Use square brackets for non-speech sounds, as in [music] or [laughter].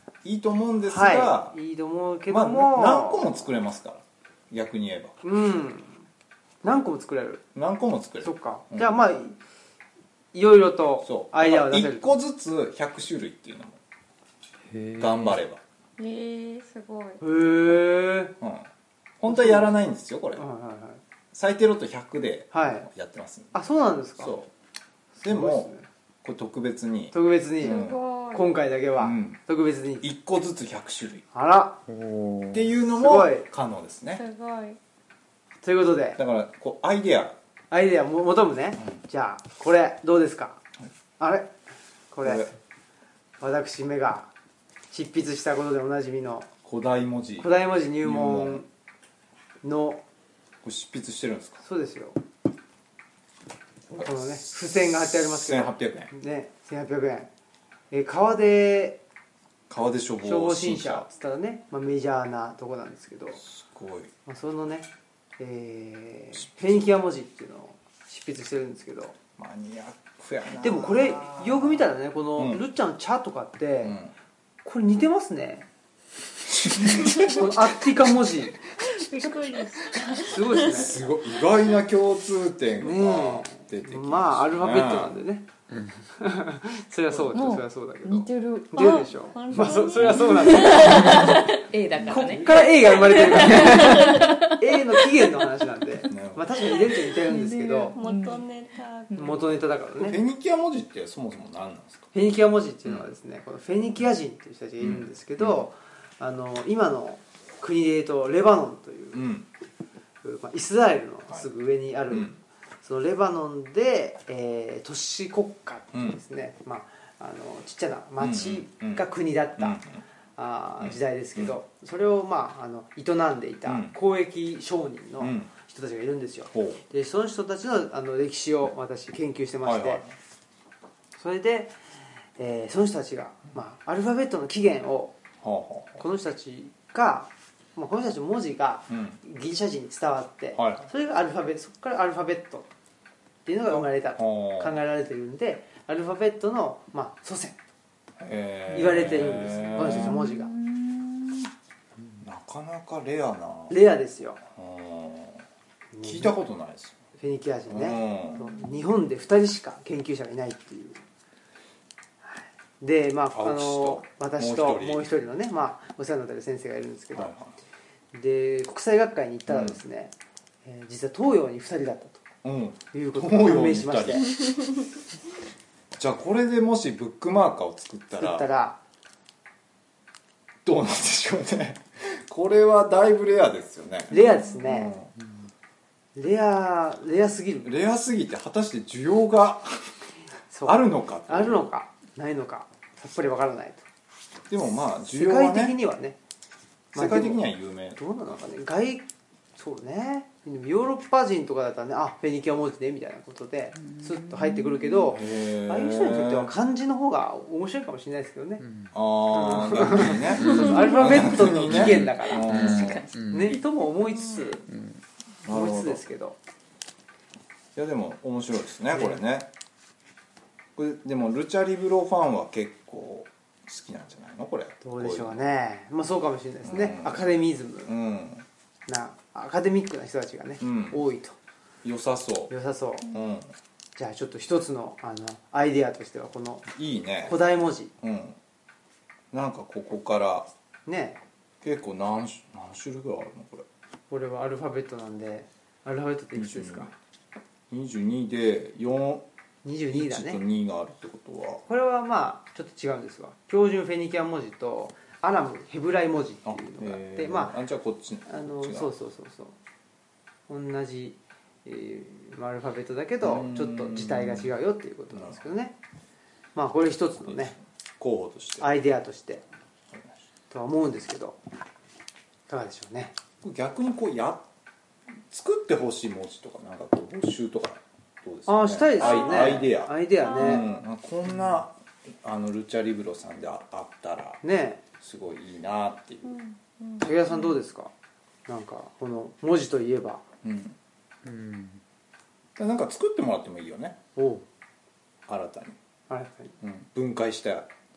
いいと思うんですが、はいいいと思うけまあども、何個も作れますから逆に言えばうん何個も作れる何個も作れそっるか、うんじゃあまあいいろいろとそうアイデアを出せ1る個ずつ100種類っていうのも頑張れば、えー、すごいへえうん、本当はやらないんですよこれ、はいはいはい最低ロット100ではいやってますんで、あそうなんですかそうすでごいっすもねこれ特別に特別に、うんすごい今回だけは、うん特別に1個ずつ100種類っあらおーていうのすもごい可能ですねすごいということでだからこうアイデアアイデアも求むね、じゃあこれどうですか、あれここれれ私目が執筆したことでおなじみの古代文字古代文字入入門のこれ執筆してるんですかそうですよこのね付箋が貼ってありますけど1800円ね1800円えー川で川出消防消防新社っつったらね、まあ、メジャーなとこなんですけど、すごいまあ、そのねえーフェニキア文字っていうのを執筆してるんですけどマニアックやなでもこれよく見たらねこのうんるっちゃんの「茶」とかって、うんこれ似てますねこのアッティカ文字びっくりしすごいですねすごい意外な共通点がね出てえきましたねまあアルファベットなんでね [laughs] そりゃそうだよそりゃそうだけど似てる出るでしょあまあ本当そにそりゃそうなんだけど [laughs] A だからこねっから A が生まれてるから [laughs] A の起源の話なんでほどまあ確かに似てるっちゃ似てるんですけどた元ネタ元ネタだからフねェニキア文字ってそもそも何なんですかフェニキア文字っていうのはですね、このフェニキア人っていう人たちがいるんですけど、あの今の国でいうとレバノンというう、んまあ、イスラエルのすぐ上にある、うんそのレバノンで、えー都市国家っていうですね、まあ、あのちっちゃな町が国だった、あー時代ですけど、それを、まあ、あの営んでいたうん交易商人のうん人たちがいるんですよ、ほうでその人たちのあの歴史を私研究してまして、はいはいそれで、えーその人たちが、まあ、アルファベットの起源をはあはあこの人たちが、まあ、この人たちの文字がうんギリシャ人に伝わって、はいそれがアルファベットそこからアルファベットっていうのが生まれたと考はあえられているんでアルファベットの、まあ、祖先えー言われてるんです、この人たちの文字がなかなかレアなレアですようん聞いたことないですフェニキア人ねう日本で2人しか研究者がいないっていうでまああの青私木ととももうう一人一人のね、まあ、お世話になってる先生がいるんですけど、はいで国際学会に行ったらですね、えー実は東洋に2人だったはいうんということが東判洋明にし行まっしてたり [laughs] じゃあこれでもしブックマーカーを作った作らったらどうなんでしょうねこれはだいぶレアですよねレアですね、レアレアすぎうんるレアすぎて果たして需要がそうあるのかっていうあるのかないのかさっぱりわからないとでもまあ世需要はね界的にはねまあ世界的には有名どうなのかね外そうねでもヨーロッパ人とかだったらねあフェニキア文字ねみたいなことでスッと入ってくるけどへーああいう人にとっては漢字の方が面白いかもしれないですけどね、ああ逆にね [laughs] アルファベットの起源だから、うんうんねとも思いつつ、なる思いつほつどいですけどやでも面白いですねこれねこれでもルチャリブロファンは結構好きなんじゃないのこれどうでしょうねまあそうかもしれないですね、うんアカデミズムこういうのうんなアカデミックな人たちがね、うん多いと良さそ良さそうううんじゃあちょっと一つのあのアイデアとしてはこのいいね古代文字うんなんかここからね結構何種何種類ぐらいあるのこれこれはアルファベットなんでアルファベットっていくつですか22で4 22だ1とね2があるってことはこれはまあちょっと違うんですわ標準フェニキア文字とアラムヘブライ文字っていうのがあってえーまあじゃあこっちああの違そうそうそうそう同じ、えーまあアルファベットだけどうんちょっと字体が違うよっていうことなんですけどねまあこれ一つのね候補としてアイデアとしてとは思うんですけどいかがでしょうねこれ逆にこうや作ってほしい文字とかなんかこう募集とかどうですか、ね、ああしたいですよねアイアイデアアイデアね、うん、こんなあのルチャリブロさんでああったらねすごいいいなっていう、武田さんどうですかなんかこの文字といえばうん、うんなんか作ってもらってもいいよねおう新たに、あれやっぱりうん、分解した